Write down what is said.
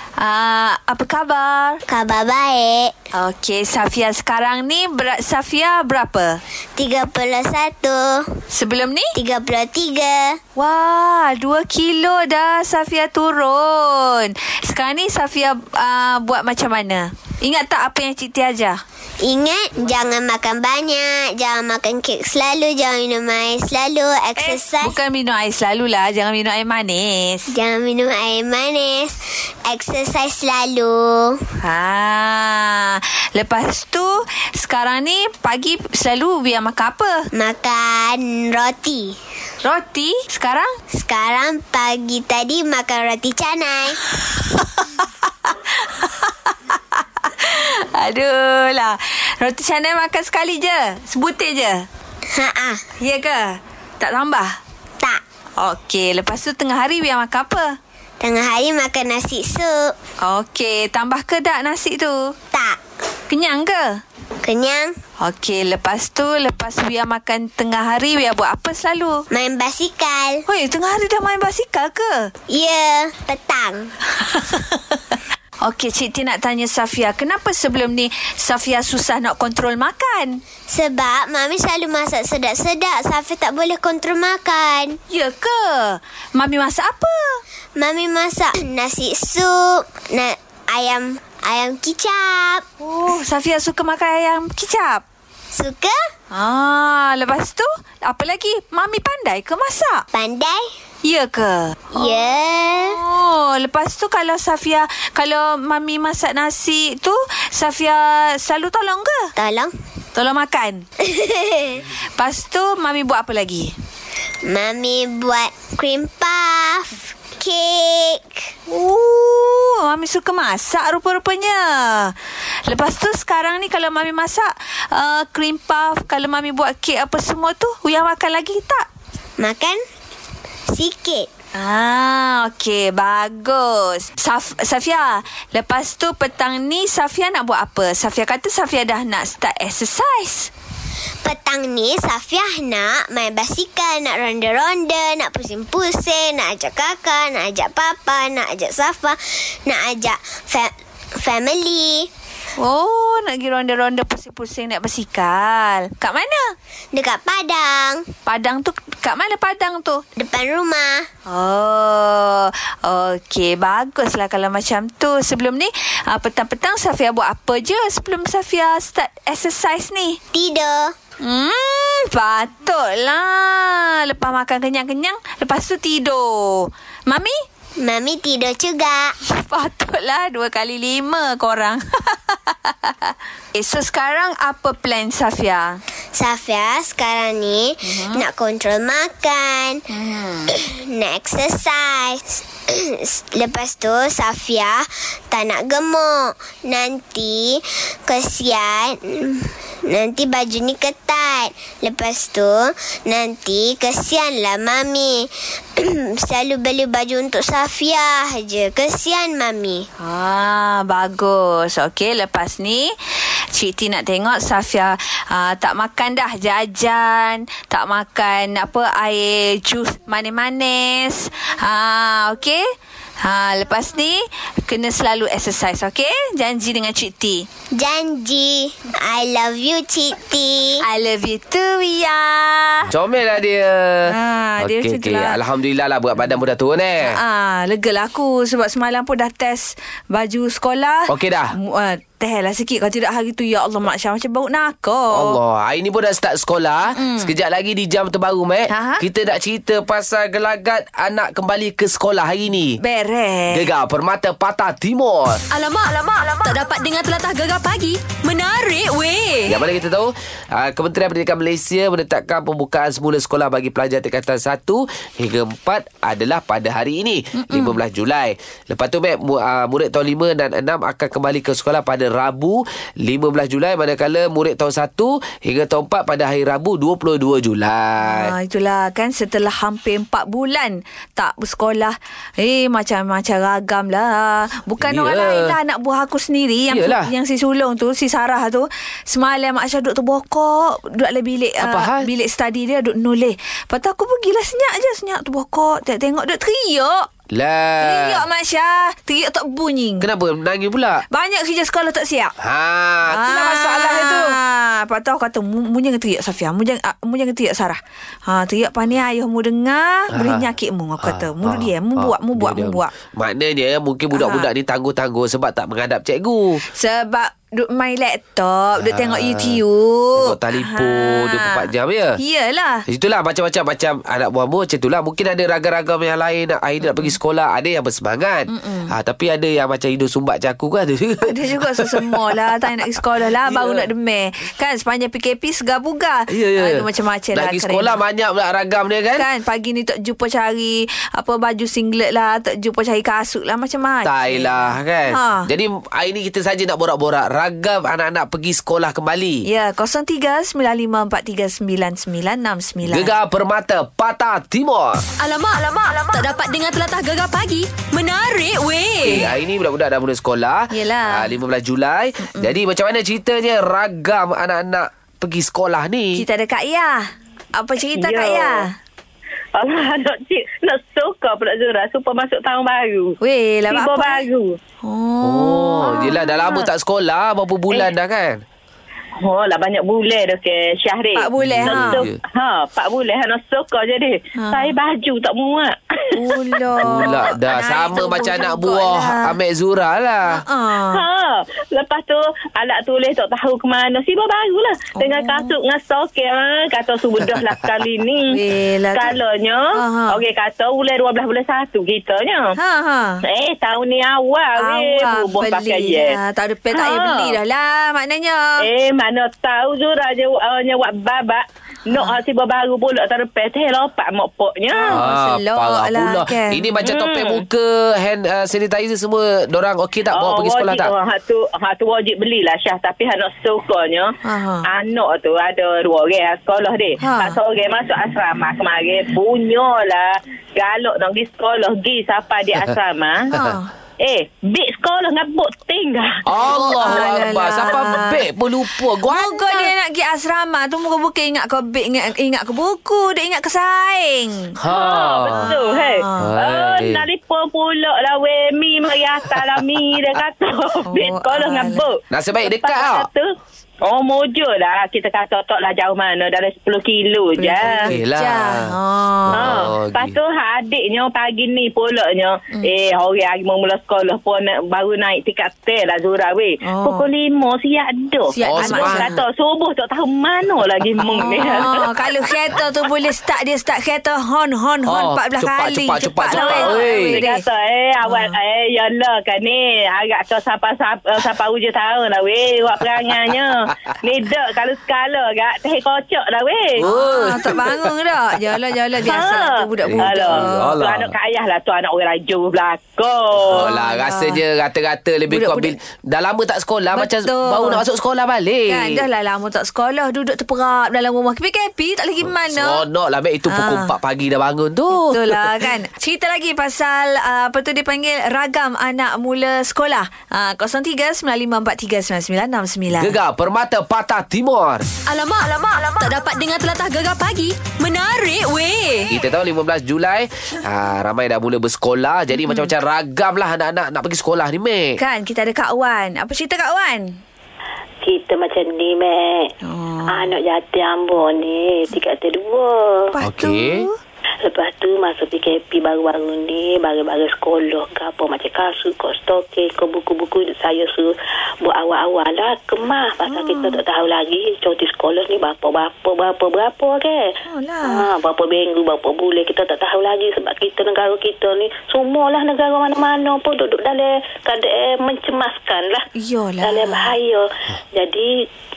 ah, apa khabar? khabar baik. Okey, Safia sekarang ni berat Safia berapa? 31, Sebelum ni? 33. Wah, 2 kilo dah Safia turun. Sekarang ni Safia uh, buat macam mana? Ingat tak apa yang Cik Tia ajar? Ingat, jangan makan banyak, jangan makan kek selalu, jangan minum air selalu, exercise. bukan minum air selalulah. Jangan minum air manis. Jangan minum air manis, exercise selalu. Ha. Lepas tu, sekarang ni pagi selalu biar makan apa? Makan roti. Roti. Sekarang? Sekarang pagi tadi makan roti canai. Aduh lah. Roti canai makan sekali je. Sebutir je. Haa, Ya ke? Tak tambah? Ha, tak. Okey, lepas tu tengah hari biar makan apa? Tengah hari makan nasi sup. Okey, tambah ke tak nasi tu? Tak. Kenyang ke? Kenyang, Okey, lepas tu lepas biar makan tengah hari biar buat apa selalu? main basikal. Hoi, tengah hari dah main basikal ke? Ya, petang. Okey, Cik Ti nak tanya Safia, kenapa sebelum ni Safia susah nak kontrol makan? Sebab Mami selalu masak sedap-sedap. Safi tak boleh kontrol makan. Ya ke? Mami masak apa? Mami masak nasi sup, na- ayam ayam kicap. Oh, Safia suka makan ayam kicap. Suka? Ah, lepas tu apa lagi? Mami pandai ke masak? Pandai? Ya ke? Ya. Yeah. Oh, lepas tu kalau Safia kalau mami masak nasi tu Safia selalu tolong ke? Tolong. Tolong makan. Lepas tu mami buat apa lagi? Mami buat cream puff, kek. Oh, mami suka masak rupa-rupanya. Lepas tu sekarang ni kalau mami masak uh, cream puff, kalau mami buat kek apa semua tu, Uya makan lagi tak? Makan sikit. Ah, okey, bagus. Saf- Safia, lepas tu petang ni Safia nak buat apa? Safia kata Safia dah nak start exercise. Petang ni Safiah nak main basikal, nak ronda-ronda, nak pusing-pusing, nak ajak kakak, nak ajak papa, nak ajak Safa, nak ajak fa- family Oh, nak pergi ronda-ronda pusing-pusing naik basikal. Kat mana? dekat padang, Padang tu, kat mana padang tu? depan rumah. Oh, okey. Baguslah kalau macam tu. Sebelum ni, ah, petang-petang Safia buat apa je sebelum Safia start exercise ni? Tidur. Hmm, patutlah. Lepas makan kenyang-kenyang, lepas tu tidur. Mami, Mami tidur juga. patutlah dua kali lima korang. eh, so sekarang apa plan Safia? Safia sekarang ni nak kontrol makan, nak exercise. Lepas tu Safia tak nak gemuk. Nanti kesian nanti baju ni ketat. Lepas tu nanti kesianlah mami. Selalu beli baju untuk Safia je. Kesian mami. Ah, bagus. Okey, lepas ni Cik Ti nak tengok Safia uh, tak makan dah jajan, tak makan apa air jus manis-manis. Ah, okey. Ha, lepas ni kena selalu exercise, okey? Janji dengan Cik T. Janji. I love you, Cik T. I love you too, Wia. Comel lah dia. Ah, dia macam tu lah. Alhamdulillah lah berat badan pun dah turun eh. Ah, lega lah aku sebab semalam pun dah test baju sekolah. Okey dah. M- Uh, teh lah sikit kalau tidak hari tu ya Allah Mak Syah macam bau nakal. Allah, hari ni pun dah start sekolah. Hmm. Mm. Sekejap lagi di jam terbaru, Mat. Aha. Kita nak cerita pasal gelagat anak kembali ke sekolah hari ni. Beres. Gegar Permata Patah Timur. Alamak, alamak, alamak. Tak dapat dengar telatah gegar pagi. Menarik weh. Ya. Yang mana Ya, kita tahu ah, Kementerian Pendidikan Malaysia menetapkan pembukaan semula sekolah bagi pelajar tingkatan 1 hingga 4 adalah pada hari ini 15 Julai. Lepas tu Mek, mu- ah, murid tahun 5 dan 6 akan kembali ke sekolah pada Rabu 15 Julai manakala murid tahun 1 hingga tahun 4 pada hari Rabu 22 Julai. Ah, itulah kan setelah hampir 4 bulan tak bersekolah. Eh macam-macam ragam lah. Bukan Ya. yeah. orang lain lah anak buah aku sendiri yang Yalah. yang si sulung tu, si Sarah tu. Semalam Mak Syah duduk terbokok, duduk dalam bilik ah, Apa hal? bilik study dia duduk nulis. Lepas tu aku pergilah senyap je, senyap terbokok, tak tengok duduk teriak. Teriak Lah. Mak Syah, teriak tak bunyi. Kenapa nangis pula? Banyak kerja sekolah tak siap. Ha, itulah masalah Ah, itu. Lepas tu aku kata mu, mu jangan teriak Safia. Mu jangan ah, mu jangan teriak Sarah. Ha teriak pandai ayah mu dengar Ah. boleh nyakit mu aku kata. Mu Ah, duduk dia mu ah, buat mu dia- buat mu dia- buat. Ha. Maknanya mungkin budak-budak ni tangguh-tangguh sebab tak menghadap cikgu. Sebab duk main laptop, duk Ah, tengok YouTube, Ah. tengok telefon 24 jam, ya? Iyalah. Itulah macam-macam macam anak buahmu macam itulah mungkin ada ragam-ragam yang lain nak hari ni nak pergi sekolah ada yang bersemangat ha, tapi ada yang macam hidup sumbat macam aku kan ada juga Dia juga sesama lah Tak nak pergi sekolah lah Baru nak Ya. demel Kan sepanjang PKP Segar-bugar Ya, ya. Aduh, Macam-macam lah Nak pergi keren. sekolah banyak pula ragam dia kan, Kan pagi ni tak jumpa cari Apa baju singlet lah Tak jumpa cari kasut lah Macam-macam Tai lah kan Ha. Jadi hari ni kita saja nak borak-borak Ragam anak-anak pergi sekolah kembali Ya, 0395439969. Gegar Permata Patah Timur Alamak, alamak, alamak. Tak dapat dengar telatah gegar pagi. Menarik Eh, weh. hari ni budak-budak dah mula sekolah. Yelah. Ah, 15 Julai. Mm-mm. Jadi macam mana ceritanya ragam anak-anak pergi sekolah ni? Kita ada Kak Yah. Apa cerita Ya. Kak Yah? Alah, nak cik, nak suka pula Zura. Supaya masuk tahun baru. Weh, lah Tiba apa? baru. Oh, yelah dah lama tak sekolah, berapa bulan eh. dah kan? Oh, lah banyak bulan dah ke Syahri. Empat bulan, Nak ha. su- Ha, empat bulan. Ha, nak suka je dia. Ha. Saya baju tak muat. Pula. Pula Anak dah sama itu macam anak sangkut buah lah. lah. Amek Zura lah. Ah. Ha, lepas tu anak tulis tak tahu ke mana. Siba barulah. Dengan Oh. kasut dengan soket. Ha, kata sudah lah kali ni. Weh, lah tu. Kalanya, Ha, ha. okey kata bulan 12 bulan 1 kitanya. Ha ha. Eh, tahun ni awal. weh, berubah beli pakaian. lah. Tak ada pay tak payah Ha. beli dah lah maknanya. Eh, mana tahu Zura je uh, nyawak babak. Nak ha. tiba baru pula terlepas teh lopak mak poknya. Ah, selok parah lah, pula. kan? Ini macam Hmm. topeng muka, hand uh, sanitizer semua. Dorang okey tak bawa pergi sekolah wajib, tak? Oh, hak tu, hak tu wajib belilah Syah. Tapi hak nak sukanya, Aha. anak tu ada dua orang sekolah dia. Ha. Ha. Satu orang masuk asrama kemarin. Punyalah. Galak nak pergi sekolah. Pergi siapa di asrama. Ha. Eh, big sekolah ngabuk tinggal. Allah Alah. Akbar. Siapa bebek pun lupa. Muka Guana. dia nak pergi asrama tu muka buka ingat ke beg, ingat, ingat ke buku, dia ingat ke saing. Ha. Ah, Betul hei. Ah. Oh, Hai. telefon pula lah weh mi mari atas lah mi dia kata. Bik sekolah dengan alah. bok. Nasib baik Lepas dekat tak? kata, Oh mojo lah Kita kata tak lah jauh mana Dalam 10 kilo je Okey lah. Ha. Ha. Oh, okey. Lepas tu hak adiknya pagi ni pulaknya mm. eh hari hari mau mula sekolah pun nak, baru naik tiket tel lah Zura weh. Oh. Oh. Pukul 5 siap dah. Siap dah, Anak Mak. kata subuh tak tahu mana lagi mung ni. Oh, kalau kereta tu boleh start dia start kereta hon hon hon Oh, 14 cepat, kali. cepat, cepat, lah, cepat. weh. Weh. Dia Weh. Hmm. kata eh awak ha. eh yalah kan ni agak kau sampai sampai hujung tahun lah weh awak perangannya. ni dak kalau skala gak teh kocok lah weh. Ah. Oh. Ah, tak bangun dah. Jalan jalan biasa lah tu budak-budak. Ha. Alah, tu Alah. anak kat ayah lah tu anak orang laju belakang. Oh lah rasanya rata-rata lebih kurang Budak-budak- bil, dah lama tak sekolah macam Betul. baru nak masuk sekolah balik. Kan dah lah lama tak sekolah Duduk terperap dalam rumah PKP tak Oh, lagi mana Seronok lah Mek Itu pukul Ah. 4 pagi dah bangun tu Betul lah kan Cerita lagi pasal uh, Apa tu dia panggil Ah, Ragam anak mula sekolah uh, 03 95439969 Gegar Permata Permata Patah Timur. Alamak, alamak, alamak. Tak dapat dengar telatah gegar pagi. Menarik weh. Kita tahu 15 Julai ha, Ramai dah mula bersekolah Jadi macam-macam ragam lah Anak-anak nak pergi sekolah ni Mek Kan kita ada Kak Wan. Apa cerita Kak Wan? Cerita macam ni, Mak. Oh. Oh. Anak yatim ambon ni, tiga atau dua. Lepas Okey. tu Lepas tu masa PKP baru-baru ni, barang-barang sekolah ke apa, macam kasut, kot stokin, kot buku-buku saya suruh buat awal-awal lah, kemah. Pasal hmm. kita tak tahu lagi, cuti sekolah ni berapa, berapa, berapa, berapa ke. Oh lah. Ha, berapa minggu, berapa bulan, kita tak tahu lagi sebab kita negara kita ni, semualah negara mana-mana pun duduk dalam keadaan mencemaskan lah. Iyalah. Dalam bahaya. Jadi